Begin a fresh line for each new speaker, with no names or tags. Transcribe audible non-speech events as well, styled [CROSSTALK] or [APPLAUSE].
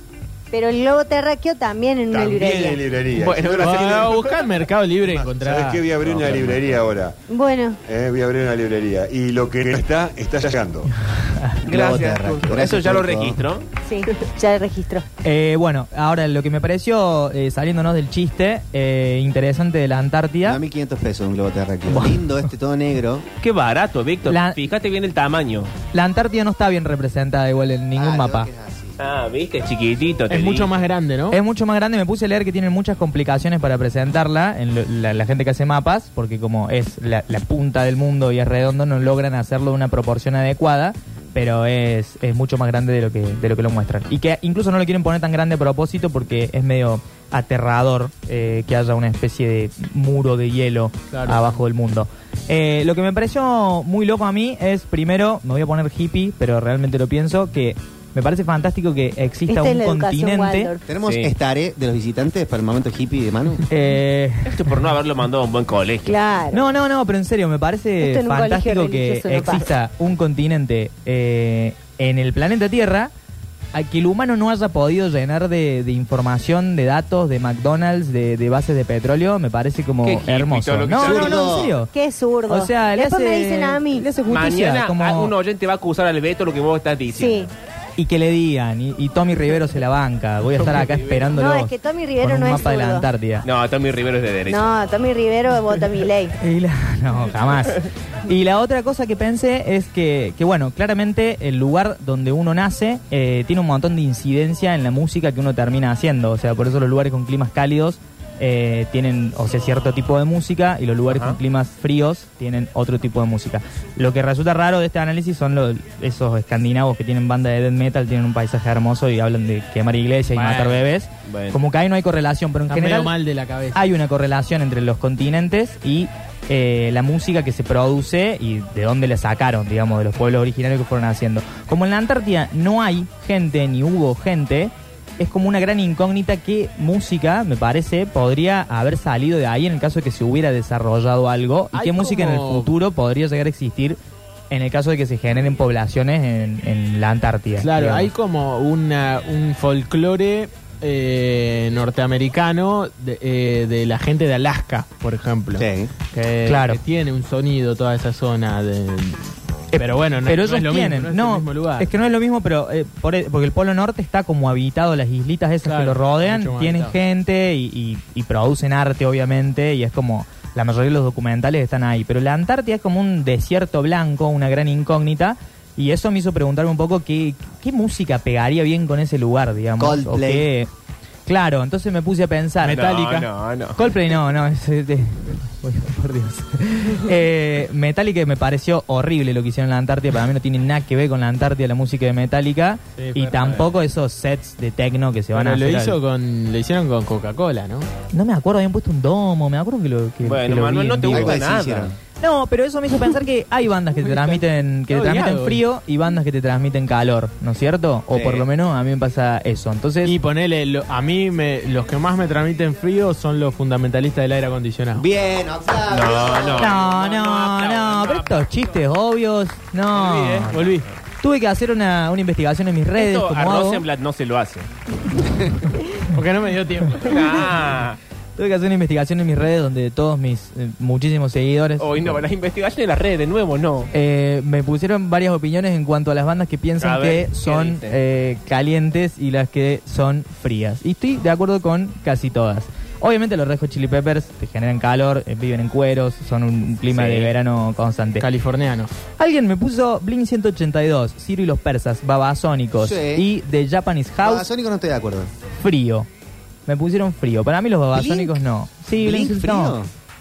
Pero el globo terráqueo también en una
También
librería.
en librería.
Bueno,
Si no, la
Ah,
serie
a
de-
buscar Mercado Libre
¿Sabés
encontrar.
qué? Voy a abrir una librería ahora.
Bueno,
Eh, voy a abrir una librería. Y lo que no está, está llegando.
globo
Gracias.
terráqueo.
Turco.
Gracias,
Eso ya lo
Turco.
registro.
sí, ya registró.
Eh, bueno, ahora lo que me pareció, eh, saliéndonos del chiste, eh, interesante de la Antártida.
1500 pesos un globo terráqueo.
Bueno.
Lindo este, todo negro.
Qué barato, Víctor.
La-
Fíjate bien el tamaño.
La Antártida no está bien representada igual en ningún
Ah,
mapa.
creo que es así.
Ah, viste, chiquitito. te
Es
di.
mucho más grande, ¿no?
Es mucho más grande, me puse a leer que tienen muchas complicaciones para presentarla en lo- la, la gente que hace mapas, porque como es la, la punta del mundo y es redondo, no logran hacerlo de una proporción adecuada, pero es, es mucho más grande de lo, que, de lo que lo muestran. Y que incluso no lo quieren poner tan grande a propósito porque es medio aterrador eh, que haya una especie de muro de hielo
Claro.
abajo del mundo. Eh, lo que me pareció muy loco a mí es, primero, me voy a poner hippie, pero realmente lo pienso, que me parece fantástico que exista
Esta es
un
la educación
continente...
Waldorf.
Tenemos
Sí.
estaré de los visitantes para el momento hippie de Manu.
Eh,
Esto por no haberlo mandado a un buen colegio.
Claro.
no, no, no, pero en serio, me
Esto
parece
en un
fantástico
colegio
que
religioso no
exista un continente eh, en el planeta Tierra a que el humano no haya podido llenar de, de información, de datos, de McDonald's, de, de bases de petróleo. Me parece como
Qué hippie
hermoso.
todo lo que
No, no,
sea.
no, en serio.
Qué zurdo.
O sea, le
Después
hace-
me dicen a mí.
le hace justicia,
Mañana ah,
como-
a- un oyente va a acusar al Beto lo que vos estás
Sí.
diciendo.
Y que le digan, y, y Tommy Rivero se la banca. Voy a estar acá esperándolo.
No, es que Tommy Rivero
con un
no es
mapa de la
zurdo.
Antártida.
No, Tommy Rivero es de derecha.
No, Tommy Rivero vota mi ley.
Y la- [LAUGHS] no, jamás. Y la otra cosa que pensé es que, que, bueno, claramente el lugar donde uno nace eh, tiene un montón de incidencia en la música que uno termina haciendo. O sea, por eso los lugares con climas cálidos eh, tienen, o sea, cierto tipo de música y los lugares con climas fríos tienen otro tipo de música. Lo que resulta raro de este análisis son los, esos escandinavos que tienen banda de death metal, tienen un paisaje hermoso y hablan de quemar iglesias
Bueno,
y matar bebés.
bueno.
Como que ahí no hay correlación, pero en
Está
general
medio mal de la cabeza.
hay una correlación entre los continentes y eh, la música que se produce y de dónde la sacaron, digamos, de los pueblos originarios que fueron haciendo. Como en la Antártida no hay gente ni hubo gente, es como una gran incógnita qué música, me parece, podría haber salido de ahí en el caso de que se hubiera desarrollado algo y
Hay
qué música en el
como-
futuro podría llegar a existir en el caso de que se generen poblaciones en, en la Antártida.
Claro,
digamos.
hay como una, un folclore eh, norteamericano de, eh, de la gente de Alaska, por ejemplo.
Sí.
Que,
Claro.
que tiene un sonido toda esa zona de...
Eh,
Pero bueno, no,
pero
no
ellos
es lo
tienen,
mismo, no es
no,
el mismo lugar.
es que no es lo mismo, pero eh, por- porque el Polo Norte está como habitado, las islitas esas
Claro,
que lo
mucho más
rodean, tienen
habitado.
gente y, y- y producen arte, obviamente, y es como la mayoría de los documentales están ahí. Pero la Antártida es como un desierto blanco, una gran incógnita, y eso me hizo preguntarme un poco qué, qué música pegaría bien con ese lugar, digamos. o
Coldplay.
qué- claro, entonces me puse a pensar.
Metallica.
No, no, no.
Coldplay no, no, es, es de- Uy, por Dios. [LAUGHS] Eh, Metallica me pareció horrible lo que hicieron en la Antártida, para mí no tiene nada que ver con la Antártida la música de Metallica
Sí,
y
fue
tampoco esos sets de techno que se van
Bueno,
a
lo,
hacer.
hizo
al-
con, lo hicieron con Coca-Cola, ¿no?
No me acuerdo, habían puesto un domo, me acuerdo que lo que
Bueno,
que lo vi
Manuel,
en
no te
vivo.
Algo
gusta
así
nada.
hicieron.
No, pero eso me hizo pensar que hay bandas que te transmiten que te
Está
transmiten
odiado.
frío y bandas que te transmiten calor, ¿no es cierto? O
Sí.
por lo menos a mí me pasa eso. Entonces,
Y ponele, lo- a mí me- los que más me transmiten frío son los fundamentalistas del aire acondicionado.
Bien, Octavio.
no.
no, no, no,
aplaudan,
pero estos chistes obvios, no.
Volví, ¿eh? Volví.
Tuve que hacer una, una investigación en mis redes.
Esto
como
a
hago.
Rosenblatt no se lo hace.
Porque no me dio tiempo.
Ah,
Tuve que hacer una investigación en mis redes donde todos mis eh, muchísimos seguidores
hoy no, las investigaciones de la red, de nuevo, no.
eh, me pusieron varias opiniones en cuanto a las bandas que
A
piensan
ver, ¿qué
que son
dice?
eh, calientes y las que son frías. Y estoy de acuerdo con casi todas. Obviamente los Red Hot Chili Peppers te generan calor, eh, viven en cueros, son un clima
Sí.
de verano
Este.
constante.
Californianos.
Alguien me puso Blink 182, Ciro y los Persas, Babasónicos
Sí.
y The Japanese House.
Babasónico Ah, no estoy de acuerdo.
frío. Me pusieron frío. Para mí los babasónicos
¿Blink?
no. Sí,
¿Blink
Blink,
frío?
no.